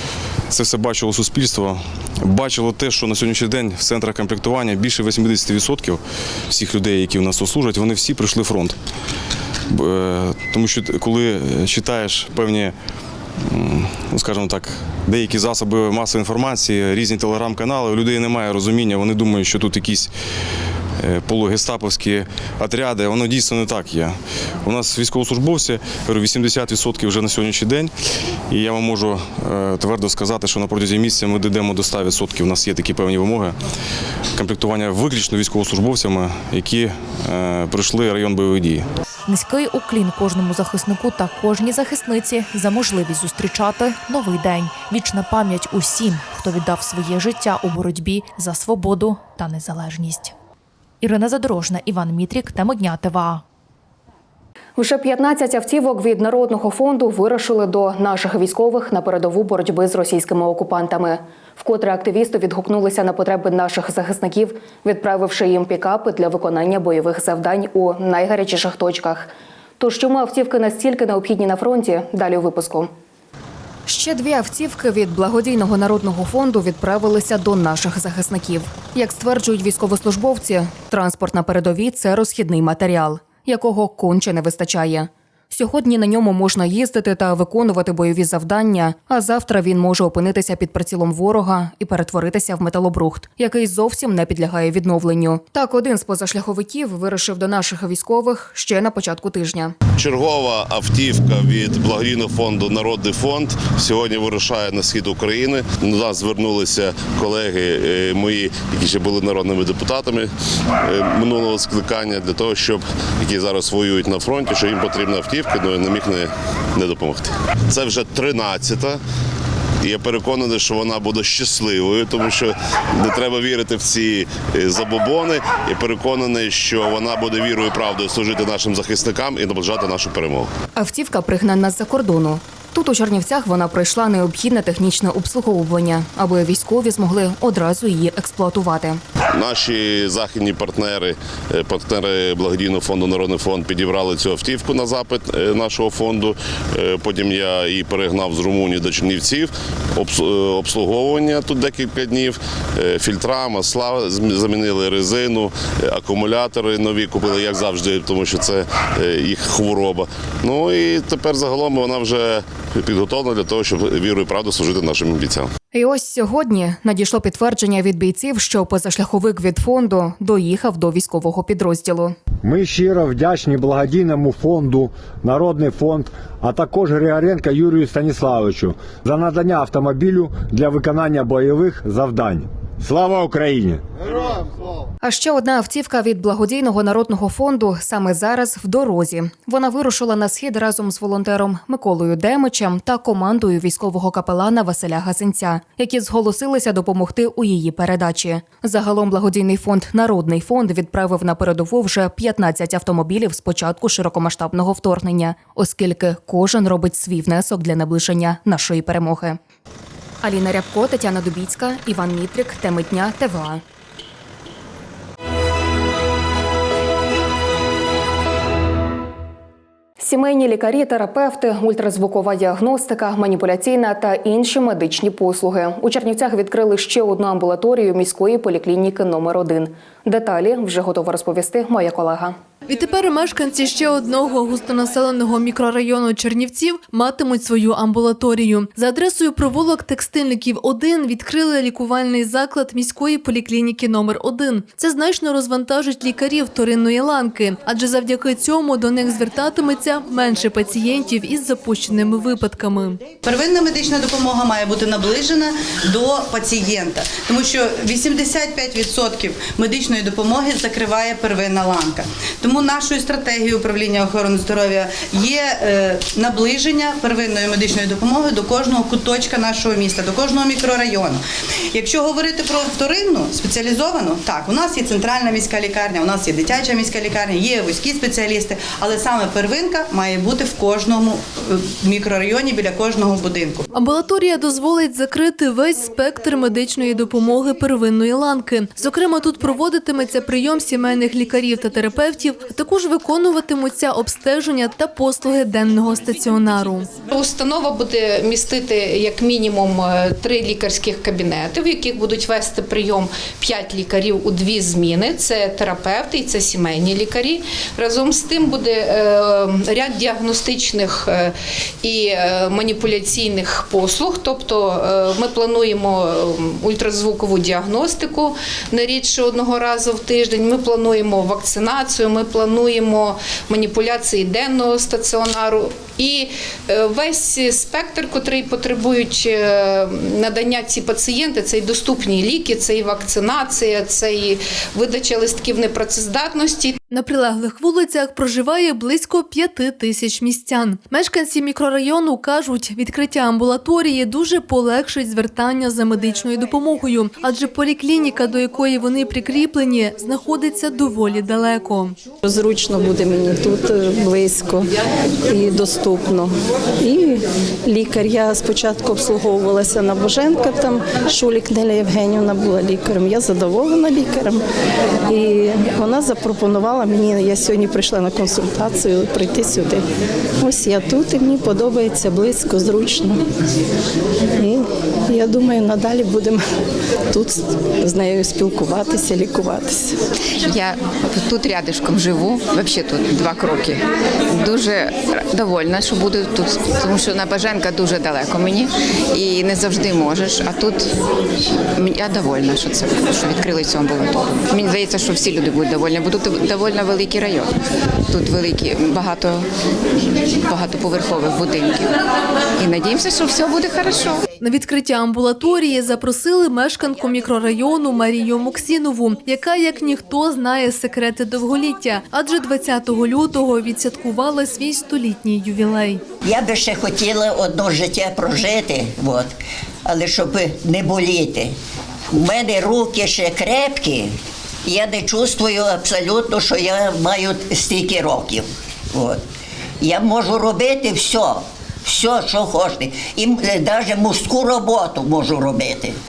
це все бачило суспільство, бачило те, що на сьогоднішній день в центрах комплектування більше 80% всіх людей, які в нас служать, вони всі пройшли фронт. Е, Тому що коли е, читаєш певні, скажімо так, деякі засоби масової інформації, різні телеграм-канали, у людей немає розуміння, вони думають, що тут якісь е, полугестаповські отряди, воно дійсно не так є. У нас військовослужбовці, говорю, 80% вже на сьогоднішній день. І я вам можу е, твердо сказати, що на протязі місяця ми дійдемо до 100%. У нас є такі певні вимоги. Комплектування виключно військовослужбовцями, які е, пройшли район бойових дій. Низький уклін кожному захиснику та кожній захисниці за можливість зустрічати новий день. Вічна пам'ять усім, хто віддав своє життя у боротьбі за свободу та незалежність. Ірина Задорожна, Іван Мітрік, тема дня ТВА. Вже 15 автівок від народного фонду вирушили до наших військових на передову боротьби з російськими окупантами. Вкотре активісти відгукнулися на потреби наших захисників, відправивши їм пікапи для виконання бойових завдань у найгарячіших точках. Тож чому автівки настільки необхідні на фронті? Далі у випуску. Ще дві автівки від благодійного народного фонду відправилися до наших захисників. Як стверджують військовослужбовці, транспорт на передовій це розхідний матеріал, якого конче не вистачає. Сьогодні на ньому можна їздити та виконувати бойові завдання, а завтра він може опинитися під прицілом ворога і перетворитися в металобрухт, який зовсім не підлягає відновленню. Так, один з позашляховиків вирушив до наших військових ще на початку тижня. Чергова автівка від благодійного фонду Народний фонд сьогодні вирушає на схід України. До нас звернулися колеги е, мої, які ще були народними депутатами е, минулого скликання, для того, щоб які зараз воюють на фронті, що їм потрібна автівка, але я не міг не, не допомогти. Це вже 13-та. І я переконаний, що вона буде щасливою, тому що не треба вірити в ці е, забобони. Я переконаний, що вона буде вірою і правдою служити нашим захисникам і наближати нашу перемогу. Автівка пригнана з-за кордону. Тут у Чернівцях вона пройшла необхідне технічне обслуговування, аби військові змогли одразу її експлуатувати. Наші західні партнери, е, партнери благодійного фонду Народний фонд підібрали цю автівку на запит е, нашого фонду. Е, Потім я її перегнав з Румунії до Чернівців. Обслуговування тут декілька днів. Фільтра, масла замінили резину, акумулятори нові купили, як завжди, тому що це їх хвороба. Ну і тепер загалом вона вже підготовлена для того, щоб вірою і правду служити нашим бійцям. І ось сьогодні надійшло підтвердження від бійців, що позашляховик від фонду доїхав до військового підрозділу. Ми щиро вдячні благодійному фонду, Народний фонд, а також Григоренка Юрію Станіславовичу за надання автомобілю для виконання бойових завдань. Слава Україні! А ще одна автівка від благодійного народного фонду саме зараз в дорозі. Вона вирушила на схід разом з волонтером Миколою Демичем та командою військового капелана Василя Газинця, які зголосилися допомогти у її передачі. Загалом благодійний фонд Народний фонд відправив на передову вже 15 автомобілів з початку широкомасштабного вторгнення, оскільки кожен робить свій внесок для наближення нашої перемоги. Аліна Рябко, Тетяна Дубіцька, Іван Мітрик, Теми дня ТВА. Сімейні лікарі, терапевти, ультразвукова діагностика, маніпуляційна та інші медичні послуги. У Чернівцях відкрили ще одну амбулаторію міської поліклініки номер 1 Деталі вже готова розповісти моя колега. Відтепер мешканці ще одного густонаселеного мікрорайону Чернівців матимуть свою амбулаторію. За адресою провулок текстильників 1 відкрили лікувальний заклад міської поліклініки номер 1 Це значно розвантажить лікарів вторинної ланки, адже завдяки цьому до них звертатиметься менше пацієнтів із запущеними випадками. Первинна медична допомога має бути наближена до пацієнта, тому що 85% медичної допомоги закриває первинна ланка. Тому нашою стратегією управління охорони здоров'я є е, наближення первинної медичної допомоги до кожного куточка нашого міста, до кожного мікрорайону. Якщо говорити про вторинну спеціалізовану, так у нас є центральна міська лікарня, у нас є дитяча міська лікарня, є вузькі спеціалісти, але саме первинка має бути в кожному е, мікрорайоні біля кожного будинку. Амбулаторія дозволить закрити весь спектр медичної допомоги первинної ланки. Зокрема, тут проводитиметься прийом сімейних лікарів та терапевтів, також виконуватимуться обстеження та послуги денного стаціонару. Установа буде містити як мінімум е, три лікарських кабінети, в яких будуть вести прийом п'ять лікарів у дві зміни. Це терапевти і це сімейні лікарі. Разом з тим буде е, ряд діагностичних е, і маніпуляційних послуг. Тобто ми плануємо ультразвукову діагностику не рідше одного разу в тиждень. Ми плануємо вакцинацію, ми плануємо маніпуляції денного стаціонару. І е, весь спектр, котрий потребують е, надання ці пацієнти, це і доступні ліки, це і вакцинація, це і видача листків непрацездатності. На прилеглих вулицях проживає близько п'яти тисяч містян. Мешканці мікрорайону кажуть, відкриття амбулаторії дуже полегшить звертання за медичною допомогою, адже поліклініка, до якої вони прикріплені, знаходиться доволі далеко. Зручно буде мені тут е, близько і доступно. І лікар. Я спочатку обслуговувалася на Боженка, там Шулік Неля Євгенівна була лікарем. Я задоволена лікарем. І вона запропонувала мені, я сьогодні прийшла на консультацію, прийти сюди. Ось я тут і мені подобається близько, зручно. І я думаю, надалі будемо тут з нею спілкуватися, лікуватися. Я тут рядышком живу, взагалі тут два кроки. Дуже довольна, що буду тут, тому що на Баженка дуже далеко мені і не завжди можеш. А тут я довольна, що це що відкрили цю амбулаторію. Мені здається, що всі люди будуть довольні, бо тут довольно великий район. Тут великі, багато багатоповерхових будинків. І надіємося, що все буде хорошо. На відкриття амбулаторії запросили мешканку мікрорайону Марію Моксінову, яка як ніхто знає секрети довголіття, адже 20 лютого відсвяткувала свій столітній ювілей. Я би ще хотіла одно життя прожити, от, але щоб не боліти. У мене руки ще крепкі, я не чувствую абсолютно, що я маю стільки років. От. Я можу робити все, все, що хочете. І навіть мужську роботу можу робити.